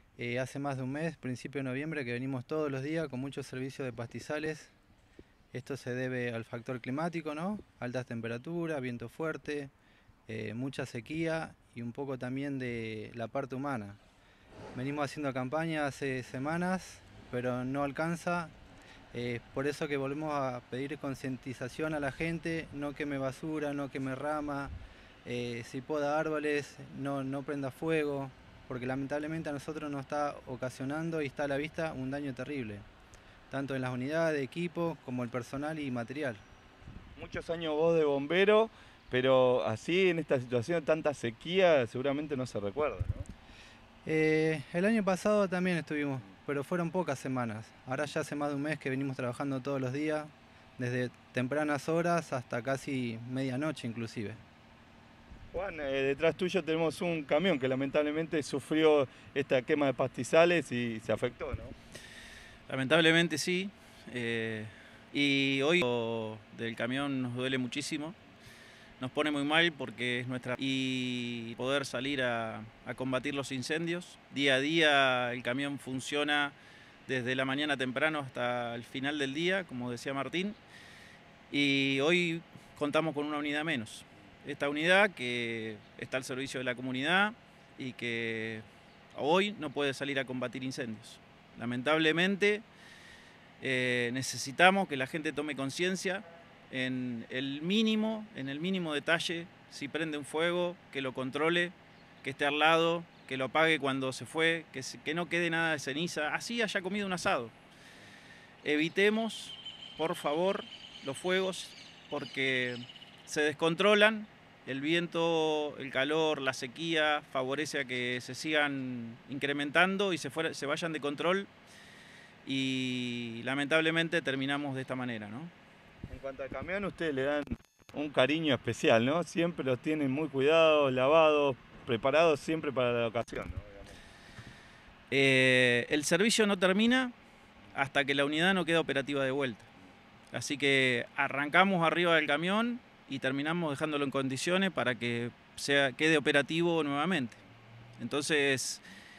Eh, hace más de un mes, principio de noviembre, que venimos todos los días con muchos servicios de pastizales. Esto se debe al factor climático, ¿no? Altas temperaturas, viento fuerte, eh, mucha sequía y un poco también de la parte humana. Venimos haciendo campaña hace semanas, pero no alcanza. Eh, por eso que volvemos a pedir concientización a la gente, no queme basura, no queme rama, eh, si poda árboles, no, no prenda fuego, porque lamentablemente a nosotros nos está ocasionando y está a la vista un daño terrible, tanto en las unidades, equipo, como el personal y material. Muchos años vos de bombero, pero así en esta situación tanta sequía seguramente no se recuerda, ¿no? Eh, el año pasado también estuvimos, pero fueron pocas semanas. Ahora ya hace más de un mes que venimos trabajando todos los días, desde tempranas horas hasta casi medianoche inclusive. Juan, eh, detrás tuyo tenemos un camión que lamentablemente sufrió esta quema de pastizales y se afectó, ¿no? Lamentablemente sí. eh, y hoy del camión nos duele muchísimo. Nos pone muy mal porque es nuestra... Y poder salir a, a combatir los incendios. Día a día el camión funciona desde la mañana temprano hasta el final del día, como decía Martín. Y hoy contamos con una unidad menos. Esta unidad que está al servicio de la comunidad y que hoy no puede salir a combatir incendios. Lamentablemente eh, necesitamos que la gente tome conciencia en el mínimo, en el mínimo detalle, si prende un fuego, que lo controle, que esté al lado, que lo apague cuando se fue, que, no quede nada de ceniza, así haya comido un asado. Evitemos, por favor, los fuegos porque se descontrolan, el viento, el calor, la sequía favorece a que se sigan incrementando y se, fuera- se vayan de control y lamentablemente terminamos de esta manera, ¿no? En cuanto al camión, ustedes le dan un cariño especial, ¿no? Siempre los tienen muy cuidados, lavados, preparados siempre para la ocasión. Eh, el servicio no termina hasta que la unidad no queda operativa de vuelta. Así que arrancamos arriba del camión y terminamos dejándolo en condiciones para que sea, quede operativo nuevamente. Entonces,